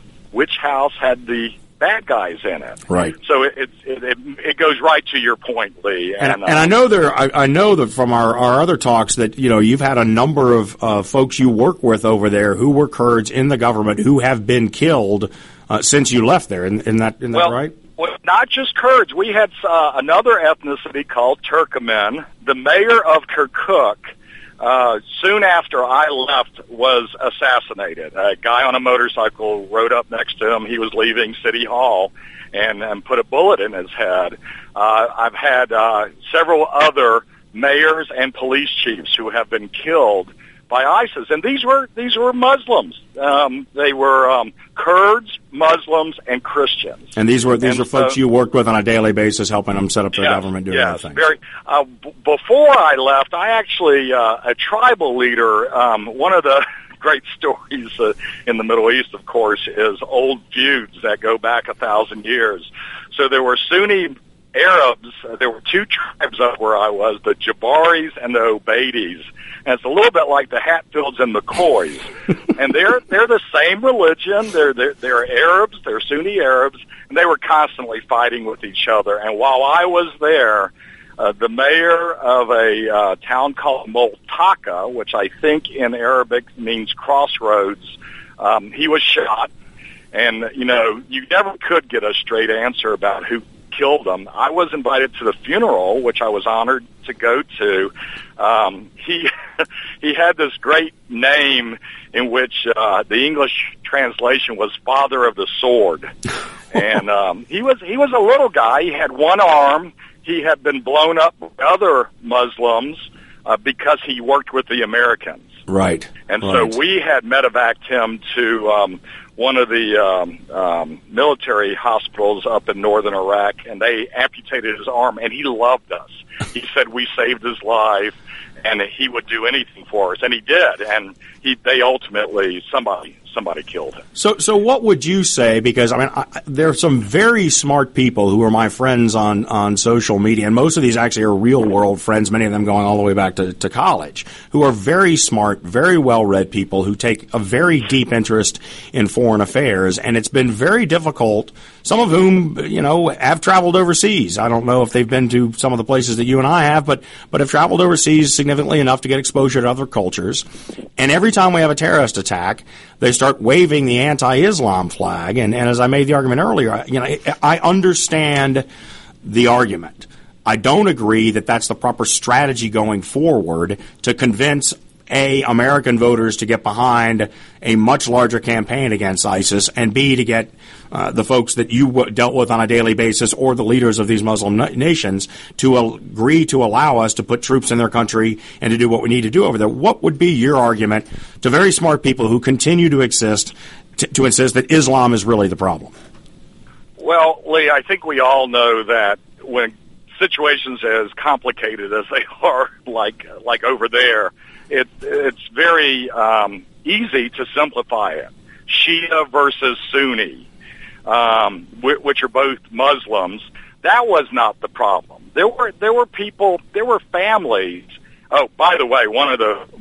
which house had the bad guys in it. Right. So it it, it, it goes right to your point, Lee. And, and, uh, and I know there, I, I, know that from our, our other talks that you know you've had a number of uh, folks you work with over there who were Kurds in the government who have been killed uh, since you left there. In, in that, in that well, right? Well, not just Kurds. We had uh, another ethnicity called Turkmen. The mayor of Kirkuk uh, soon after I left, was assassinated. A guy on a motorcycle rode up next to him. He was leaving City Hall and, and put a bullet in his head. Uh, I've had uh, several other mayors and police chiefs who have been killed by ISIS, and these were these were Muslims. Um, they were um, Kurds, Muslims, and Christians. And these were these and were folks you worked with on a daily basis, helping them set up their yes, government, doing yes, things. Very. Uh, b- before I left, I actually uh, a tribal leader. Um, one of the great stories uh, in the Middle East, of course, is old feuds that go back a thousand years. So there were Sunni Arabs. Uh, there were two tribes up where I was: the Jabaris and the Ubaidis. And it's a little bit like the Hatfields and the McCoys. and they're they're the same religion. They're they're they're Arabs. They're Sunni Arabs, and they were constantly fighting with each other. And while I was there, uh, the mayor of a uh, town called Multaka, which I think in Arabic means crossroads, um, he was shot. And you know, you never could get a straight answer about who killed him. I was invited to the funeral, which I was honored to go to. Um, he he had this great name in which uh, the English translation was "Father of the Sword," and um, he was he was a little guy. He had one arm. He had been blown up by other Muslims uh, because he worked with the Americans. Right. And right. so we had medevaced him to um, one of the um, um, military hospitals up in northern Iraq, and they amputated his arm, and he loved us. He said we saved his life, and he would do anything for us, and he did. And he, they ultimately somebody somebody killed him. So, so what would you say? Because I mean, I, there are some very smart people who are my friends on on social media, and most of these actually are real world friends. Many of them going all the way back to, to college, who are very smart, very well read people who take a very deep interest in foreign affairs, and it's been very difficult. Some of whom, you know, have traveled overseas. I don't know if they've been to some of the places that you and I have, but but have traveled overseas significantly enough to get exposure to other cultures. And every time we have a terrorist attack, they start waving the anti-Islam flag. And, and as I made the argument earlier, you know, I understand the argument. I don't agree that that's the proper strategy going forward to convince a American voters to get behind a much larger campaign against ISIS, and B to get uh, the folks that you w- dealt with on a daily basis or the leaders of these Muslim nations to agree to allow us to put troops in their country and to do what we need to do over there. What would be your argument to very smart people who continue to exist to, to insist that Islam is really the problem? Well, Lee, I think we all know that when situations as complicated as they are, like like over there, it it's very um, easy to simplify it. Shia versus Sunni, um, which are both Muslims. That was not the problem. There were there were people, there were families. Oh, by the way, one of the